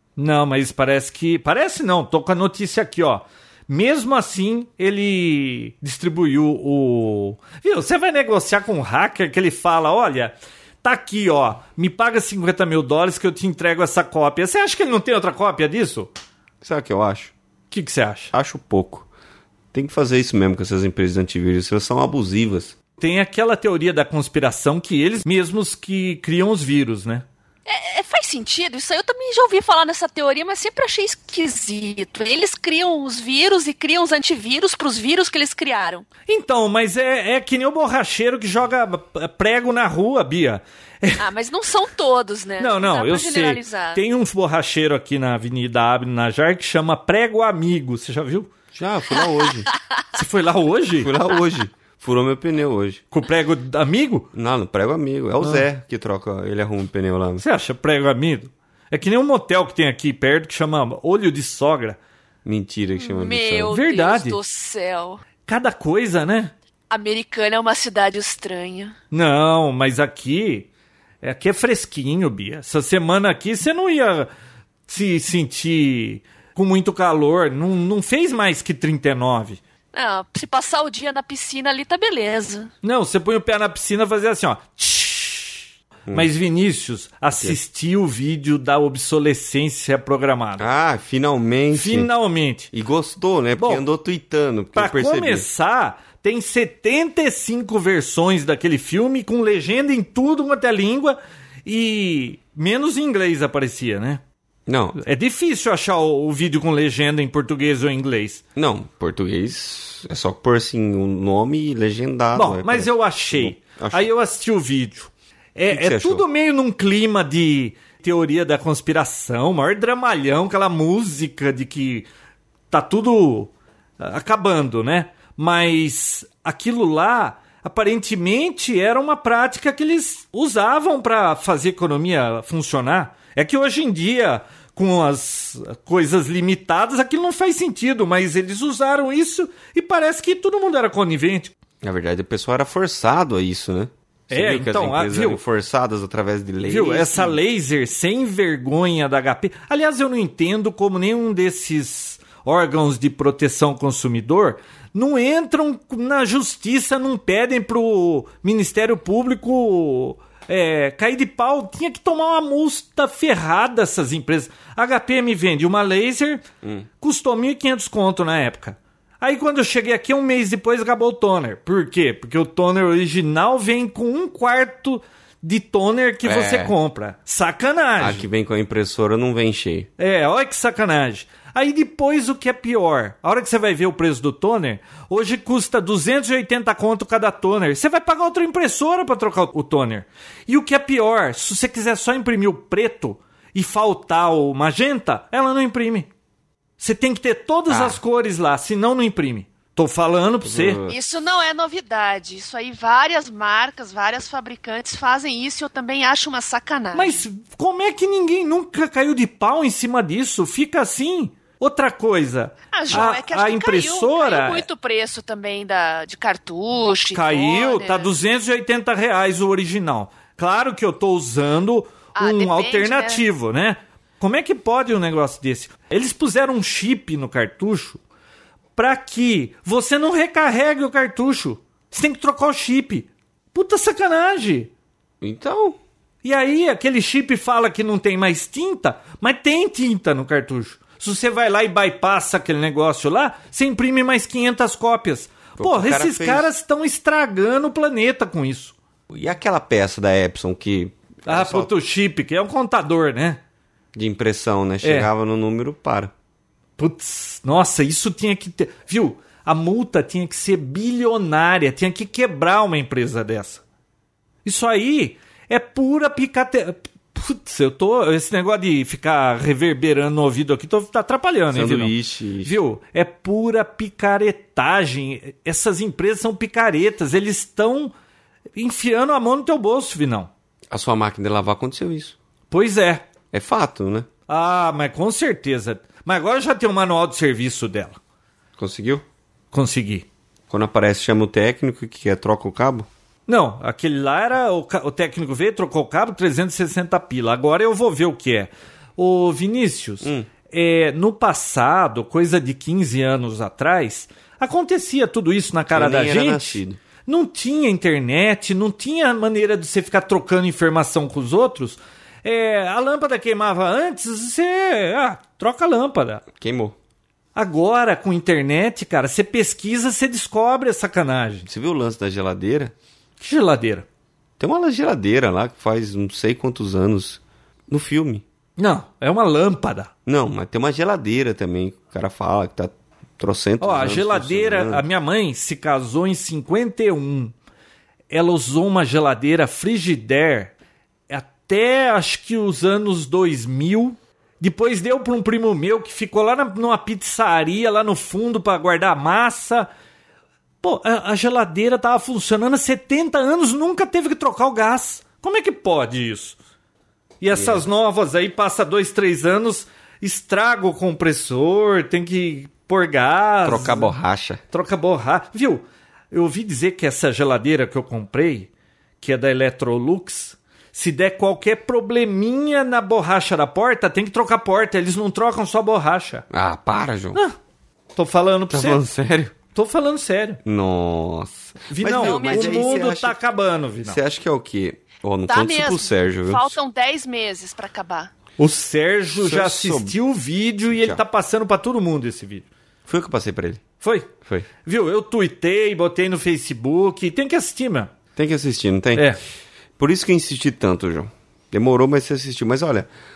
Não, mas parece que. Parece não, tô com a notícia aqui, ó. Mesmo assim, ele distribuiu o. Viu? Você vai negociar com um hacker que ele fala: olha, tá aqui, ó, me paga 50 mil dólares que eu te entrego essa cópia. Você acha que ele não tem outra cópia disso? Sabe o que eu acho? O que, que você acha? Acho pouco. Tem que fazer isso mesmo com essas empresas de antivírus. Elas são abusivas. Tem aquela teoria da conspiração que eles mesmos que criam os vírus, né? É, faz sentido? Isso aí eu também já ouvi falar nessa teoria, mas sempre achei esquisito. Eles criam os vírus e criam os antivírus pros vírus que eles criaram. Então, mas é, é que nem o borracheiro que joga eh, prego na rua, Bia. Ah, mas não são todos, né? Não, dá não, pra eu sei. generalizar. Tem um borracheiro aqui na Avenida Abre Najar que chama Prego Amigo. Você já viu? Já, fui lá hoje. Você foi lá hoje? fui lá hoje. Furou meu pneu hoje. Com o prego amigo? Não, no prego amigo. É o Ah. Zé que troca, ele arruma o pneu lá. Você acha prego amigo? É que nem um motel que tem aqui perto que chama Olho de Sogra. Mentira que chama Meu de Verdade. Deus do céu. Cada coisa, né? Americana é uma cidade estranha. Não, mas aqui. é- Aqui é fresquinho, Bia. Essa semana aqui você não ia se sentir com muito calor. Não, não fez mais que 39. Não, se passar o dia na piscina ali, tá beleza. Não, você põe o pé na piscina e fazia assim, ó. Hum. Mas Vinícius assistiu o vídeo da obsolescência programada. Ah, finalmente. Finalmente. E gostou, né? Porque Bom, andou tweetando, porque Pra eu percebi. começar, tem 75 versões daquele filme com legenda em tudo quanto é língua e menos em inglês aparecia, né? Não, É difícil achar o, o vídeo com legenda em português ou em inglês. não, português é só pôr assim o nome e legendado. Bom, né, mas cara? eu achei. Bom, achou. Aí eu assisti o vídeo. É, Que que é você achou? tudo meio num clima de teoria da conspiração, maior dramalhão, aquela música de que tá tudo ah, acabando, né? Mas aquilo lá aparentemente era uma prática que eles usavam para fazer a economia funcionar. É que hoje em dia, com as coisas limitadas, aquilo não faz sentido, mas eles usaram isso e parece que todo mundo era conivente. Na verdade, o pessoal era forçado a isso, né? Você É, viu que então, ah, as empresas viu? eram forçadas através de leis. Viu? Essa laser sem vergonha da HP. Aliás, eu não entendo como nenhum desses órgãos de proteção ao consumidor não entram na justiça, não pedem pro Ministério Público é, cair de pau. Tinha que tomar uma multa ferrada essas empresas. A HP me vende uma laser, custou 1.500 conto na época. Aí quando eu cheguei aqui, um mês depois, acabou o toner. Por quê? Porque o toner original vem com um quarto de toner que É. você compra. A Sacanagem. que vem com a impressora não vem cheio. É, olha que sacanagem. Aí depois o que é pior? A hora que você vai ver o preço do toner, hoje custa 280 conto cada toner. Você vai pagar outra impressora pra trocar o toner. E o que é pior, se você quiser só imprimir o preto e faltar o magenta, ela não imprime. Você tem que ter todas Ah. as cores lá, senão não imprime. Tô falando pra você. Isso não é novidade. Isso aí, várias marcas, várias fabricantes fazem isso e eu também acho uma sacanagem. Mas como é que ninguém nunca caiu de pau em cima disso? Fica assim. Outra coisa, Ah, João, é que a acho que caiu- impressora Caiu, muito o preço também da, de cartucho. e Caiu, toner. tá 280 reais o original. Claro que eu tô usando Ah, um depende, alternativo, né? Como é que pode um negócio desse? Eles puseram um chip no cartucho pra que você não recarregue o cartucho. Você tem que trocar o chip. Puta sacanagem! Então, E aí, aquele chip fala que não tem mais tinta, mas tem tinta no cartucho. Se você vai lá e bypassa aquele negócio lá, você imprime mais 500 cópias. Pô, Porra, o cara esses fez. caras estão estragando o planeta com isso. e aquela peça da Epson que Ah, era só puto chip, que é um contador, né? de impressão, É. né? Chegava no número, para. Putz, nossa, isso tinha que ter. Viu? A multa tinha que ser bilionária, tinha que quebrar uma empresa dessa. Isso aí é pura picate. Putz, eu tô. Esse negócio de ficar reverberando no ouvido aqui tô, tá atrapalhando, hein, Vinão? Sanduíche. Viu? É pura picaretagem. Essas empresas são picaretas. Eles estão enfiando a mão no teu bolso, Vinão. A sua máquina de lavar aconteceu isso. Pois é. É fato, né? Ah, mas com certeza. Mas agora já tem o manual de serviço dela. Conseguiu? Consegui. Quando aparece, chama o técnico, que é troca o cabo. Não, aquele lá era. O, ca- o técnico veio, trocou o cabo, 360 pila. Agora eu vou ver o que é. Ô, Vinícius, Hum. é, no passado, coisa de 15 anos atrás, acontecia tudo isso na cara Eu da nem era gente. nascido. Não tinha internet, não tinha maneira de você ficar trocando informação com os outros. É, a lâmpada queimava antes, você. Ah, troca a lâmpada. Queimou. Agora, com internet, cara, você pesquisa, você descobre a sacanagem. Você viu o lance da geladeira? Que geladeira? Tem uma geladeira lá que faz não sei quantos anos no filme. Não, é uma lâmpada. Não, mas tem uma geladeira também que o cara fala que tá trocento. Ó, a é geladeira, a minha mãe se casou em 51. Ela usou uma geladeira Frigidaire até acho que os anos 2000. Depois deu para um primo meu que ficou lá na- numa pizzaria, lá no fundo, para guardar massa. Pô, a, a geladeira tava funcionando há 70 anos, nunca teve que trocar o gás. Como é que pode isso? E É. essas novas aí, passa dois, três anos, estraga o compressor, tem que pôr gás. Trocar borracha. Troca borrar. Viu? Eu ouvi dizer que essa geladeira que eu comprei, que é da Electrolux, se der qualquer probleminha na borracha da porta, tem que trocar a porta. Eles não trocam só a borracha. Ah, para, João. Tô falando pra tá você. falando sério? Tô falando sério. Nossa. Vinão, viu, o aí você mundo acha- tá acabando, Vinão. Você acha que é o quê? Ó, não Tá conta isso mesmo. pro Sérgio, viu? Faltam 10 meses pra acabar. O Sérgio Se já eu assistiu o vídeo e ele Já. tá passando pra todo mundo esse vídeo. Foi o que eu passei pra ele. Foi? Foi. Viu? Eu tuitei, botei no Facebook. Tem que assistir, mano. Tem que assistir, não tem? É. Por isso que eu insisti tanto, João. Demorou, mas você assistiu. Mas olha,